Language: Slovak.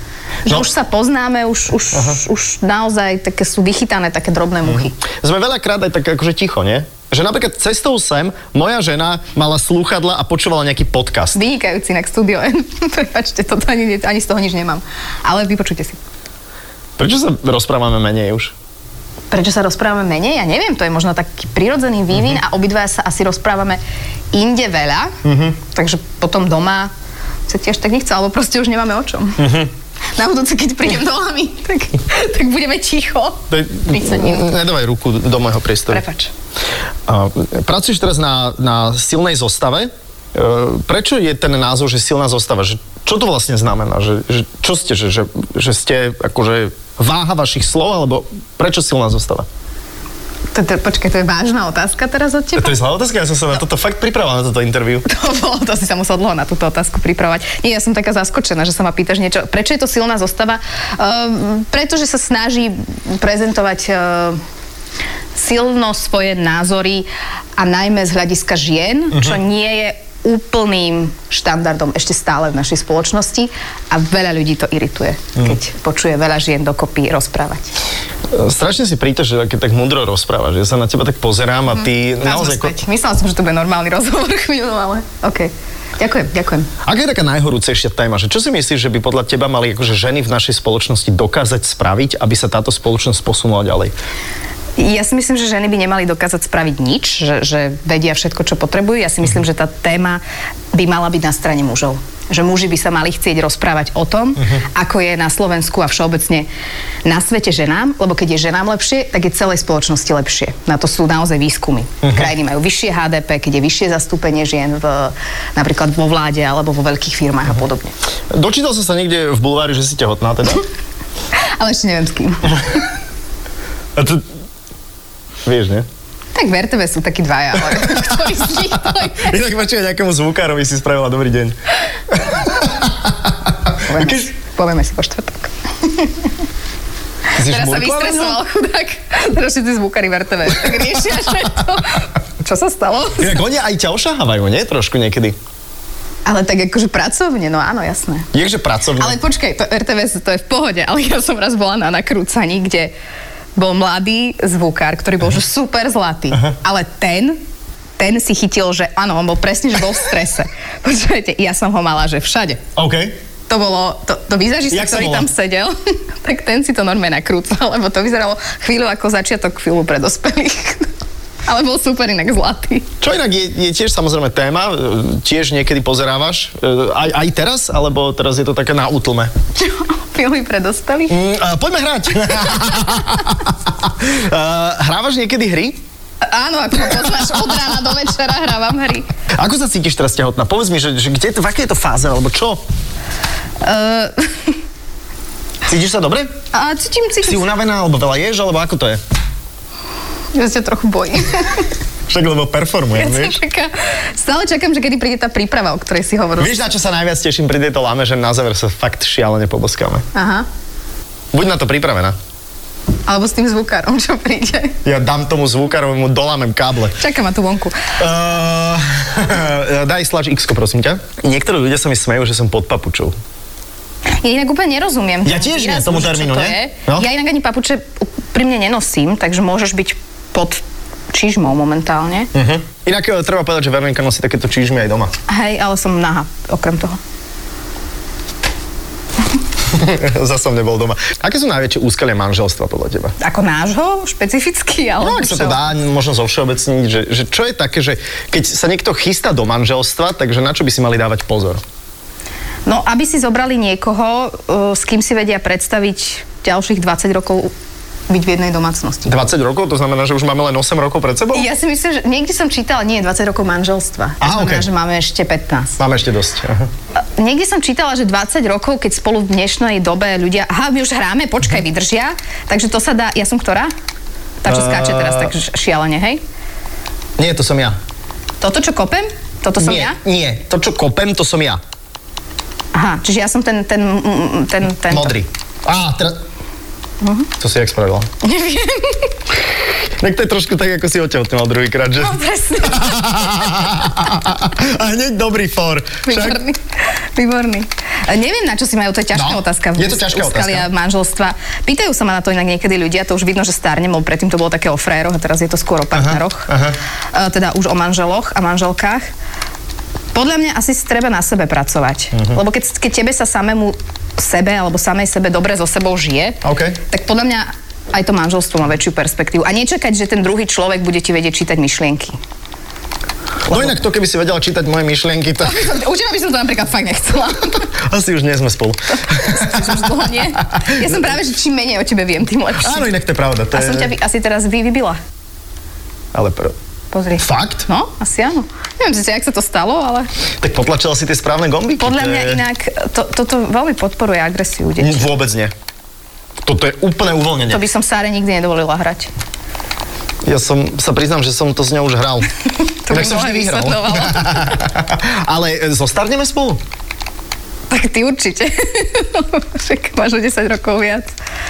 No. Že už sa poznáme, už, už, už naozaj také sú vychytané také drobné muchy. Sme veľakrát aj tak akože ticho, nie? Že napríklad cestou sem moja žena mala slúchadla a počúvala nejaký podcast. Vynikajúci inak Studio N. Prepačte, toto ani, ne- ani z toho nič nemám. Ale vypočujte si. Prečo sa rozprávame menej už? prečo sa rozprávame menej, ja neviem, to je možno taký prirodzený vývin Mhm. a obidvaja sa asi rozprávame inde veľa, Mhm. takže potom doma sa tiež tak nechce, alebo proste už nemáme o čom. Mhm. Na budúce, keď prídem do lamy, tak, tak budeme ticho. To je- Prísadím. Nedávaj ruku do môjho priestoru. Prepač. A, Pracuješ teraz na, na silnej zostave. E, Prečo je ten názov, že silná zostava? Že, čo to vlastne znamená? Že, že, čo ste? Že, že, že ste akože váha vašich slov, alebo prečo silná zostava? To, to, počkaj, to je vážna otázka teraz od teba. To je zlá otázka, ja som sa na toto fakt pripravil, na toto interviu. To bolo, to si sa musel dlho na túto otázku pripravovať. Nie, ja som taká zaskočená, že sa ma pýtaš niečo. Prečo je to silná zostava? Ehm, pretože sa snaží prezentovať ehm, silno svoje názory a najmä z hľadiska žien, čo nie je úplným štandardom ešte stále v našej spoločnosti a veľa ľudí to irituje, keď počuje veľa žien dokopy rozprávať. E, Strašne si prítaš, že keď tak mudro rozprávaš, že ja sa na teba tak pozerám a ty mm, Naozaj, naozaj... Ko... Myslela som, že to bude normálny rozhovor chvíľu, ale OK. Ďakujem, ďakujem. Aká je taká najhorúcejšia téma? Že čo si myslíš, že by podľa teba mali akože ženy v našej spoločnosti dokázať spraviť, aby sa táto spoločnosť posunula ďalej? Ja si myslím, že ženy by nemali dokázať spraviť nič, že, že vedia všetko, čo potrebujú. Ja si myslím, že tá téma by mala byť na strane mužov. Že muži by sa mali chcieť rozprávať o tom, ako je na Slovensku a všeobecne na svete ženám, lebo keď je ženám lepšie, tak je celej spoločnosti lepšie. Na to sú naozaj výskumy. Krajiny majú vyššie HDP, keď je vyššie zastúpenie žien v, napríklad vo vláde alebo vo veľkých firmách a podobne. Dočítal som sa niekde v bulvári, že si tehotná teda. Ale ešte neviem s kým. A to... Vieš, ne? tak v RTV sú takí dvaja, ale ktorý z nich to je? Inak počujem, nejakému zvukárovi si spravila dobrý deň. Povieme, Keď- si- povieme si po štvrtok. Si Teraz sa šmurkla rovno? vystresoval chudák. Teraz všetci zvukári v RTV. Tak riešia, že to... Čo sa stalo? Inak oni aj ťa ošahávajú, nie? Trošku niekedy. Ale tak akože pracovne, no áno, jasné. Jakže pracovne. Ale počkaj, to RTV to je v pohode, ale ja som raz bola na nakrúcaní, kde bol mladý zvukár, ktorý bol že super zlatý, ale ten ten si chytil, že áno, on bol presne, že bol v strese. Počujete, ja som ho mala, že všade. OK. To bolo, to, to Jak výzažista, to ktorý bolo? tam sedel, tak ten si to normálne nakrúcal, lebo to vyzeralo chvíľu ako začiatok filmu pre dospelých. Ale bol super inak zlatý. Čo inak je, je tiež samozrejme téma, e, tiež niekedy pozerávaš, e, aj, aj teraz, alebo teraz je to také na útlme? Čo? Filmy pre dospelých? Mm, a poďme hrať. uh, hrávaš niekedy hry? Áno, ako ma poznáš, od rána do večera hrávam hry. Ako sa cítiš teraz tehotná? Povedz mi, že, že kde, to- v aké je to fáze, alebo čo? Uh, Cítiš sa dobre? a cítim, Si cítim, unavená, alebo veľa ješ, alebo ako to je? že sa trochu bojím. Však lebo performujem, Ja som taká, stále čakám, že kedy príde tá príprava, o ktorej si hovoril. Vieš, na čo sa najviac teším pri tejto láme, že na záver sa fakt šialene poboskáme. Aha. Buď na to pripravená. Alebo s tým zvukárom, čo príde. Ja dám tomu zvukárovému, dolámem káble. Čaká ma tu vonku. Uh, daj slač x prosím ťa. Niektorí ľudia sa mi smejú, že som pod papučou. Ja inak úplne nerozumiem. Ja tiež nie Výrazu, tomu že čo termínu, to ne? je. No. Ja inak ani papuče pri mne nenosím, takže môžeš byť pod čižmou momentálne. Uh-huh. Inak e, treba povedať, že Veronika nosí takéto čížmy aj doma. Hej, ale som naha, okrem toho. Zase som nebol doma. Aké sú najväčšie úskalia manželstva podľa teba? Ako nášho, špecificky, ale... No, ak sa to dá možno zovšeobecniť, že, že čo je také, že keď sa niekto chystá do manželstva, takže na čo by si mali dávať pozor? No, aby si zobrali niekoho, eh, s kým si vedia predstaviť ďalších 20 rokov byť v jednej domácnosti. 20 rokov, to znamená, že už máme len 8 rokov pred sebou? Ja si myslím, že niekde som čítala, nie, 20 rokov manželstva. To Á, znamená, ok. že máme ešte 15. Máme ešte dosť. Aha. E, Niekde som čítala, že 20 rokov, keď spolu v dnešnej dobe ľudia, aha, my už hráme, počkaj, vydržia, takže to sa dá, ja som ktorá? Tá, čo Eh. skáče teraz tak š- šialene, hej? Nie, to som ja. Toto, čo kopem? Toto som nie, ja? nie. To, čo kopem, to som ja. Aha, čiže ja som ten, ten, mm, ten, ten... Modrý. Á, teraz... Mhm. To si jak spravila? Neviem, Tak to je trošku tak, ako si otehotnila druhýkrát, že? no, presne. A hneď dobrý for. Však... Výborný. Výborný. E, Neviem, na čo si majú, to je ťažká No, otázka. je to ťažká úskalia manželstva. Pýtajú sa ma na to inak niekedy ľudia, to už vidno, že starnem, lebo predtým to bolo také o frajeroch a teraz je to skôr o partneroch. aha. E, Teda už o manželoch a manželkách. Podľa mňa asi si treba na sebe pracovať. Mhm. Lebo keď, keď tebe sa samému sebe alebo samej sebe dobre so sebou žije, OK. tak podľa mňa aj to manželstvo má väčšiu perspektívu. A nečakať, že ten druhý človek bude ti vedieť čítať myšlienky. No inak to, keby si vedela čítať moje myšlienky, tak U teba by som to napríklad fakt nechcela. asi už nie sme spolu. Čiže už dlho nie. Ja som práve, že čím menej o tebe viem, tým Áno, lepšie. inak to je pravda. To A je... som ťa vy, asi teraz vy, vybila. Ale pr... Pozri. Fakt? No, asi áno. Neviem si, jak sa to stalo, ale Tak potlačila si tie správne gombíky. podľa to mňa je- inak to, toto veľmi podporuje N- agresiu detí. Vôbec nie. Toto je úplné uvoľnenie. To by som Sáre nikdy nedovolila hrať. Ja som, sa priznám, že som to s ňou už hral. To Inak by som mnohé vždy vyhral. vysvetľovalo. Ale e, zostarneme spolu? Tak ty určite. Však máš o 10 rokov viac.